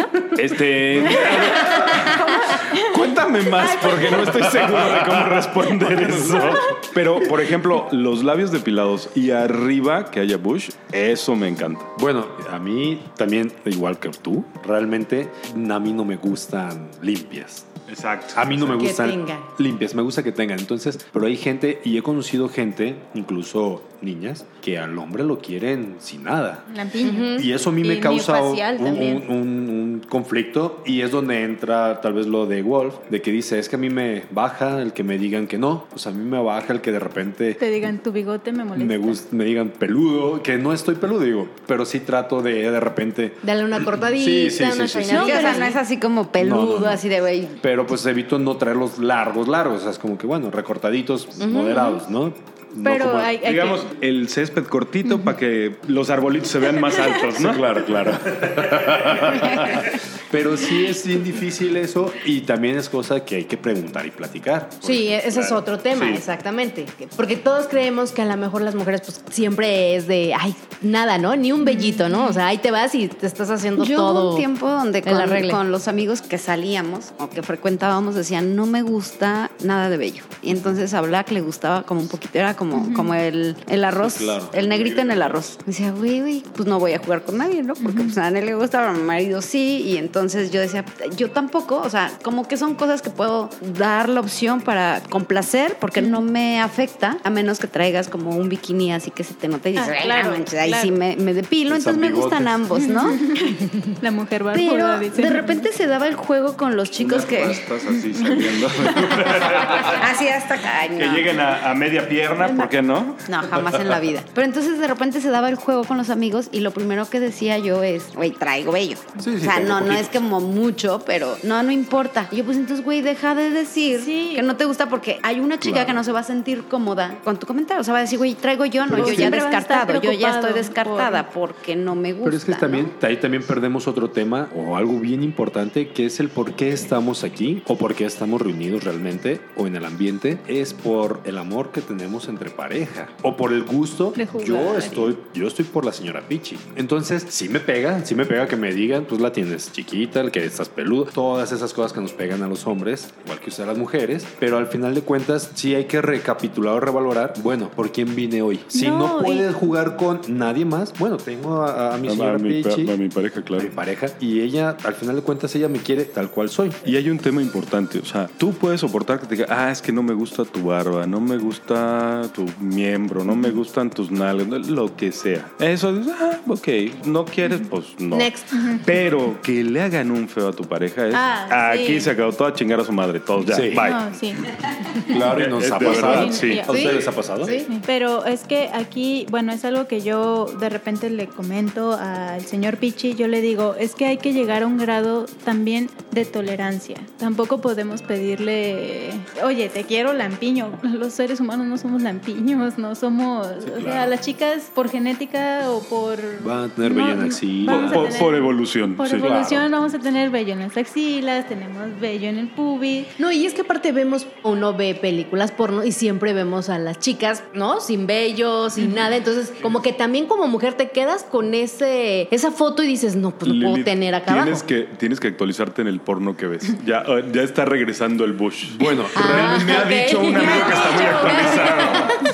Este. Cuéntame más, porque no estoy seguro de cómo responder eso. Pero, por ejemplo, los labios depilados y arriba que haya bush, eso me encanta. Bueno, a mí también, igual que tú, realmente a mí no me gustan limpias. Exacto. A mí no me Que gustan tengan. limpias, me gusta que tengan. Entonces, pero hay gente, y he conocido gente, incluso niñas, que al hombre lo quieren sin nada. Lampiño. Y eso a mí me Y causa un, miofacial también. un- un- un conflicto y es donde entra tal vez lo de Wolf, de que dice, es que a mí me baja el que me digan que no, pues a mí me baja el que de repente Te digan, tu bigote me molesta. me, gust- me digan peludo, que no estoy peludo, digo, pero sí trato de de repente... dale una cortadita, Sí, sí, sí, una sí, sí. No, peinadita. o sea, no es así como peludo, No, no, no. así de güey. Pero pues evito no traerlos largos, largos, o sea, es como que bueno, recortaditos, moderados, ¿no? No Pero como- hay, hay que- Digamos, el césped cortito para que los arbolitos se vean más altos, ¿no? claro, claro. Pero sí es bien difícil eso y también es cosa que hay que preguntar y platicar. Sí, ese es otro tema, Sí. exactamente. Porque todos creemos que a lo mejor las mujeres pues siempre es de, ay, nada, ¿no? Ni un bellito, ¿no? O sea, ahí te vas y te estás haciendo Yo todo. hubo un tiempo donde el con, arregle. con los amigos que salíamos o que frecuentábamos decían no me gusta nada de bello. Y entonces a Black le gustaba como un poquito, era como, como el, el arroz, Sí, claro. el negrito en el arroz. Me decía, güey, güey, pues no voy a jugar con nadie, ¿no? Porque pues, a nadie le gusta, a mi marido sí. Y entonces yo decía, yo tampoco, o sea, como que son cosas que puedo dar la opción para complacer porque no me afecta a menos que traigas como un bikini así que se te note y dices, Ah, "Ay, no claro, manches, ahí claro. sí me, me depilo, El entonces me gustan ambos, zambigotes. ¿no? la mujer va Pero a de repente se daba el juego con los chicos que. Estás así saliendo. Así hasta acá. ay, que no. lleguen a, a media pierna, ¿por qué no? No, jamás en la vida. Pero entonces de repente se daba el juego con los amigos y lo primero que decía yo es, güey, traigo bello. Sí, sí, o sea, traigo no, no poquito. es como mucho, pero no, no importa. Y yo pues entonces, güey, deja de decir Sí. que no te gusta porque hay una chica que no se va a sentir cómoda con tu comentario. O sea, va a decir, güey, traigo yo, no, Pero yo es ya que- descartado, yo ya Siempre estoy vas a estar descartada porque no me gusta. Pero es que también, ¿no? ahí también perdemos otro tema o algo bien importante que es el por qué estamos aquí o por qué estamos reunidos realmente o en el ambiente. Es por el amor que tenemos entre pareja o por el gusto. De jugar. Yo estoy, yo estoy por la señora Pichi. Entonces, si me pega, si me pega que me digan, pues la tienes chiquita, rayita, el que estás peludo, todas esas cosas que nos pegan a los hombres, igual que usted a las mujeres, pero al final de cuentas sí hay que recapitular o revalorar, bueno, ¿por quién vine hoy? Si no, No, y- puedes jugar con nadie más, bueno, tengo a, a mi a, señora mi, Pichi, pa- a mi pareja, a claro. mi pareja, y ella, al final de cuentas, ella me quiere tal cual soy. Y hay un tema importante, o sea, tú puedes soportar que te diga, ah, es que no me gusta tu barba, no me gusta tu miembro, no me gustan tus nalgas, no- lo que sea. Eso es, ah, ok, no quieres, pues no. Next. Pero que le hagan un feo a tu pareja es, Ah, aquí sí. se acabó todo a chingar a su madre, todos ya, Sí. bye. No, sí. Claro, y nos Es ha de verdad, pasado. sí. ¿A ustedes les ha pasado? Pero es que aquí, bueno, es algo que yo de repente le comento al señor Pichi, yo le digo, es que hay que llegar a un grado también de tolerancia. Tampoco podemos pedirle, oye, te quiero lampiño. Los seres humanos no somos lampiños, no somos... O sea, las chicas por genética o por... Van a tener no, vello en no, axila. vamos a Por, tener- por evolución. Por sí. evolución vamos a tener vello en las axilas, tenemos vello en el pubis. No, y es que aparte vemos, uno ve películas porno y siempre vemos a las chicas, ¿no? Sin vello, sin nada. Entonces, como que también como mujer te quedas con ese esa foto y dices, no, pues lo puedo Lili, tener acá tienes abajo. Que, tienes que actualizarte en el porno que ves. Ya, eh, ya está regresando el Bush. Bueno, Ah, realmente- ok.